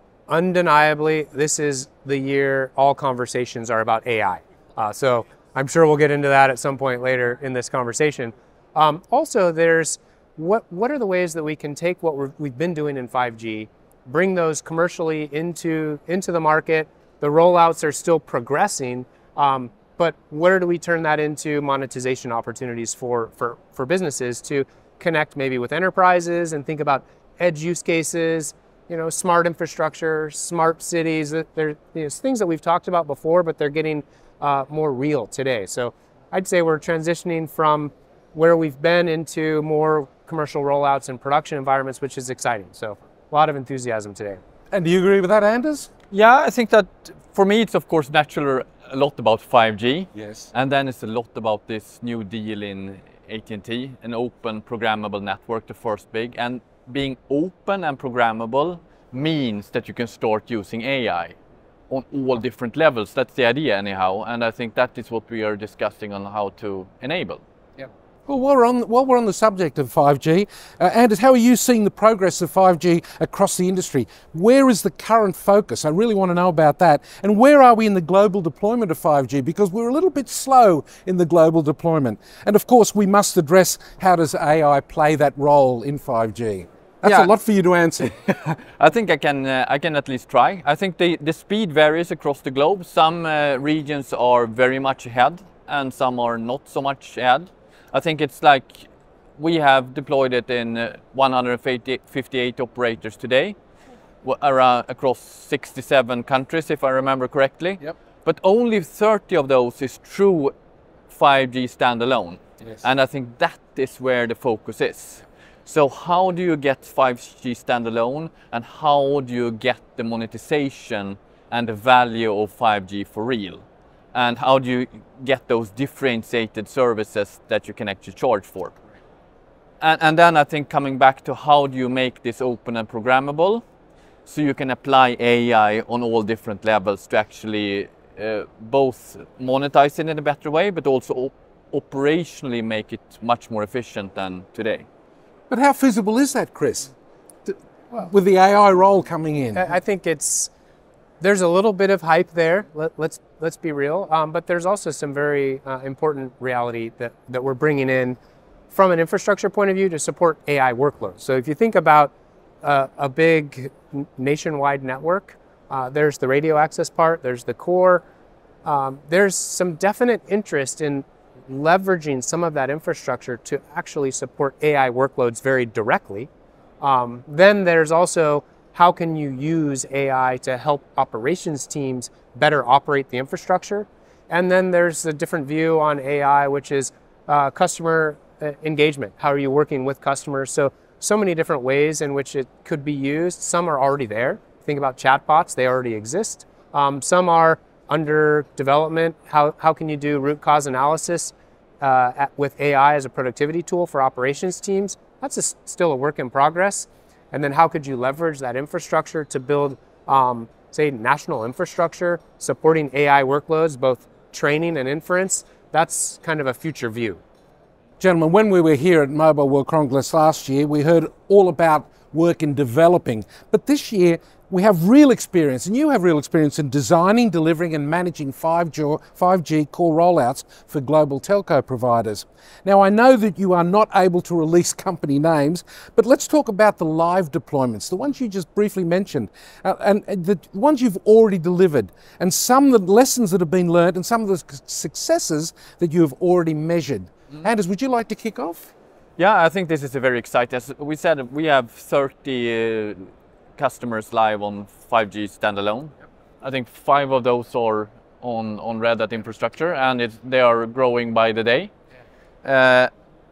Undeniably, this is the year all conversations are about AI. Uh, so I'm sure we'll get into that at some point later in this conversation. Um, also, there's what what are the ways that we can take what we have been doing in 5G bring those commercially into, into the market. The rollouts are still progressing, um, but where do we turn that into monetization opportunities for, for, for businesses to connect maybe with enterprises and think about edge use cases, you know, smart infrastructure, smart cities. They're you know, things that we've talked about before, but they're getting uh, more real today. So I'd say we're transitioning from where we've been into more commercial rollouts and production environments, which is exciting. So a lot of enthusiasm today. And do you agree with that, Anders? Yeah, I think that for me it's of course natural a lot about 5G. Yes. And then it's a lot about this new deal in AT&T, an open programmable network, the first big. And being open and programmable means that you can start using AI on all different levels. That's the idea anyhow. And I think that is what we are discussing on how to enable. Well, while we're on, while we're on the subject of 5G, uh, Anders, how are you seeing the progress of 5G across the industry? Where is the current focus? I really want to know about that. And where are we in the global deployment of 5G? Because we're a little bit slow in the global deployment. And of course, we must address how does AI play that role in 5G? That's yeah. a lot for you to answer. I think I can, uh, I can at least try. I think the, the speed varies across the globe. Some uh, regions are very much ahead and some are not so much ahead. I think it's like we have deployed it in uh, 158 operators today, around across 67 countries, if I remember correctly. Yep. But only 30 of those is true 5G standalone. Yes. And I think that is where the focus is. So how do you get 5G standalone and how do you get the monetization and the value of 5G for real? And how do you get those differentiated services that you can actually charge for. And, and, then I think coming back to how do you make this open and programmable so you can apply AI on all different levels to actually uh, both monetize it in a better way, but also op operationally make it much more efficient than today. But how feasible is that, Chris? Well, with the AI role coming in? I think it's there's a little bit of hype there. Let, us let's, let's be real, um, but there's also some very uh, important reality that that we're bringing in from an infrastructure point of view to support AI workloads. So if you think about uh, a big nationwide network, uh, there's the radio access part, there's the core. Um, there's some definite interest in leveraging some of that infrastructure to actually support AI workloads very directly. Um, then there's also how can you use AI to help operations teams better operate the infrastructure? And then there's a different view on AI, which is uh, customer uh, engagement. How are you working with customers? So, so many different ways in which it could be used. Some are already there. Think about chatbots, they already exist. Um, some are under development. How, how can you do root cause analysis uh, at, with AI as a productivity tool for operations teams? That's a, still a work in progress. And then how could you leverage that infrastructure to build, um, say, national infrastructure supporting AI workloads, both training and inference? That's kind of a future view. Gentlemen, when we were here at Mobile World Congress last year, we heard all about work in developing. But this year, we have real experience, and you have real experience in designing, delivering, and managing 5G, 5G core rollouts for global telco providers. Now, I know that you are not able to release company names, but let's talk about the live deployments, the ones you just briefly mentioned, uh, and, the ones you've already delivered, and some of the lessons that have been learned, and some of the successes that you have already measured. Mm. Anders, would you like to kick off? Yeah, I think this is a very exciting. As we said, we have 30 uh, customers live on 5G standalone. Yep. I think five of those are on, on Red Hat infrastructure, and they are growing by the day. Uh,